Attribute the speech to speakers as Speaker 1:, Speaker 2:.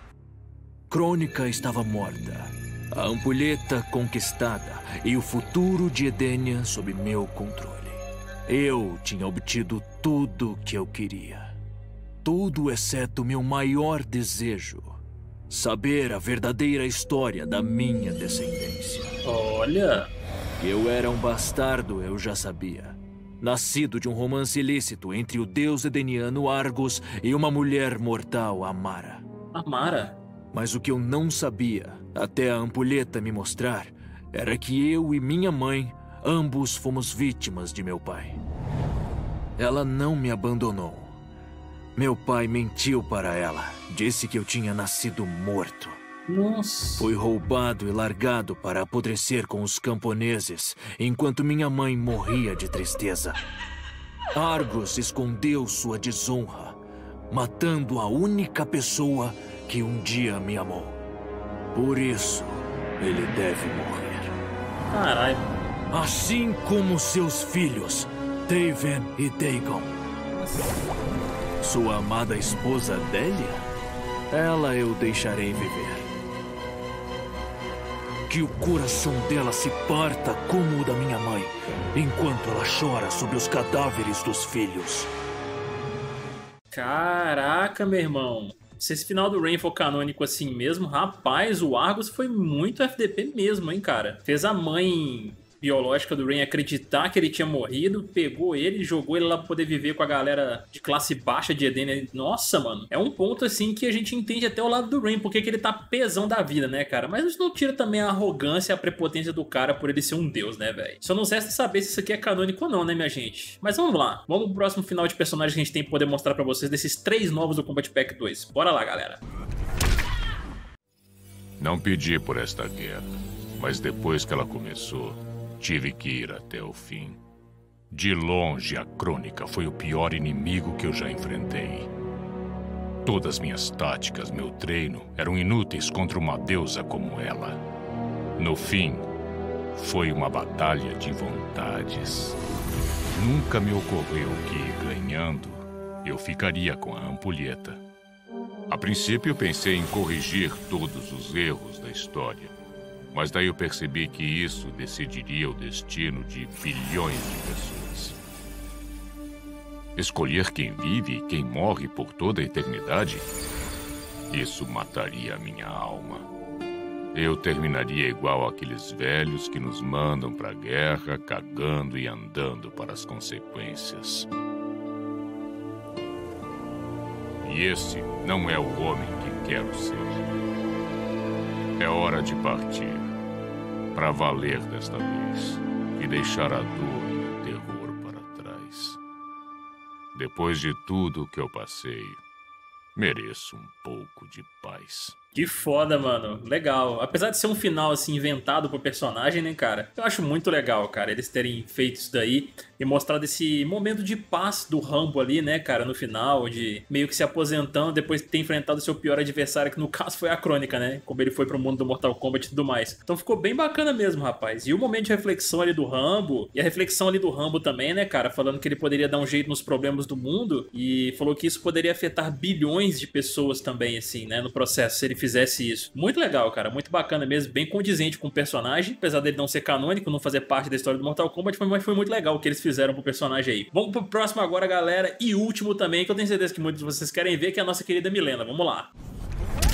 Speaker 1: Crônica estava morta. A ampulheta conquistada e o futuro de Edenia sob meu controle. Eu tinha obtido tudo o que eu queria. Tudo exceto meu maior desejo. Saber a verdadeira história da minha descendência.
Speaker 2: Olha!
Speaker 1: Que eu era um bastardo, eu já sabia. Nascido de um romance ilícito entre o deus edeniano Argos e uma mulher mortal, Amara.
Speaker 2: Amara?
Speaker 1: Mas o que eu não sabia, até a ampulheta me mostrar, era que eu e minha mãe, ambos fomos vítimas de meu pai. Ela não me abandonou. Meu pai mentiu para ela. Disse que eu tinha nascido morto.
Speaker 2: Nossa.
Speaker 1: Fui roubado e largado para apodrecer com os camponeses, enquanto minha mãe morria de tristeza. Argos escondeu sua desonra, matando a única pessoa que um dia me amou. Por isso, ele deve morrer.
Speaker 2: Caralho.
Speaker 1: Assim como seus filhos, Taven e Dagon. Sua amada esposa Delia? Ela eu deixarei viver. Que o coração dela se parta como o da minha mãe, enquanto ela chora sobre os cadáveres dos filhos.
Speaker 2: Caraca, meu irmão. Se esse final do Rain for canônico assim mesmo, rapaz, o Argus foi muito FDP mesmo, hein, cara. Fez a mãe biológica do Rain acreditar que ele tinha morrido, pegou ele, jogou ele lá pra poder viver com a galera de classe baixa de Eden. Nossa, mano, é um ponto assim que a gente entende até o lado do Rain, porque que ele tá pesão da vida, né, cara? Mas isso não tira também a arrogância e a prepotência do cara por ele ser um deus, né, velho? Só não resta saber se isso aqui é canônico ou não, né, minha gente? Mas vamos lá, vamos pro próximo final de personagem que a gente tem pra poder mostrar pra vocês desses três novos do Combat Pack 2. Bora lá, galera.
Speaker 3: Não pedi por esta guerra, mas depois que ela começou, Tive que ir até o fim. De longe, a Crônica foi o pior inimigo que eu já enfrentei. Todas minhas táticas, meu treino, eram inúteis contra uma deusa como ela. No fim, foi uma batalha de vontades. Nunca me ocorreu que, ganhando, eu ficaria com a ampulheta. A princípio, pensei em corrigir todos os erros da história. Mas daí eu percebi que isso decidiria o destino de bilhões de pessoas. Escolher quem vive e quem morre por toda a eternidade? Isso mataria a minha alma. Eu terminaria igual aqueles velhos que nos mandam para a guerra, cagando e andando para as consequências. E esse não é o homem que quero ser. É hora de partir. Para valer desta vez. E deixar a dor e o terror para trás. Depois de tudo que eu passei, mereço um pouco de paz.
Speaker 2: Que foda, mano. Legal. Apesar de ser um final, assim, inventado pro personagem, né, cara? Eu acho muito legal, cara, eles terem feito isso daí e mostrado esse momento de paz do Rambo ali, né, cara, no final, de meio que se aposentando depois de ter enfrentado seu pior adversário, que no caso foi a Crônica, né? Como ele foi pro mundo do Mortal Kombat e tudo mais. Então ficou bem bacana mesmo, rapaz. E o momento de reflexão ali do Rambo, e a reflexão ali do Rambo também, né, cara? Falando que ele poderia dar um jeito nos problemas do mundo e falou que isso poderia afetar bilhões de pessoas também, assim, né, no processo, se ele fizesse isso. Muito legal, cara, muito bacana mesmo, bem condizente com o personagem, apesar dele não ser canônico, não fazer parte da história do Mortal Kombat, mas foi muito legal o que eles fizeram pro personagem aí. Vamos pro próximo agora, galera, e último também, que eu tenho certeza que muitos de vocês querem ver, que é a nossa querida Milena. Vamos lá.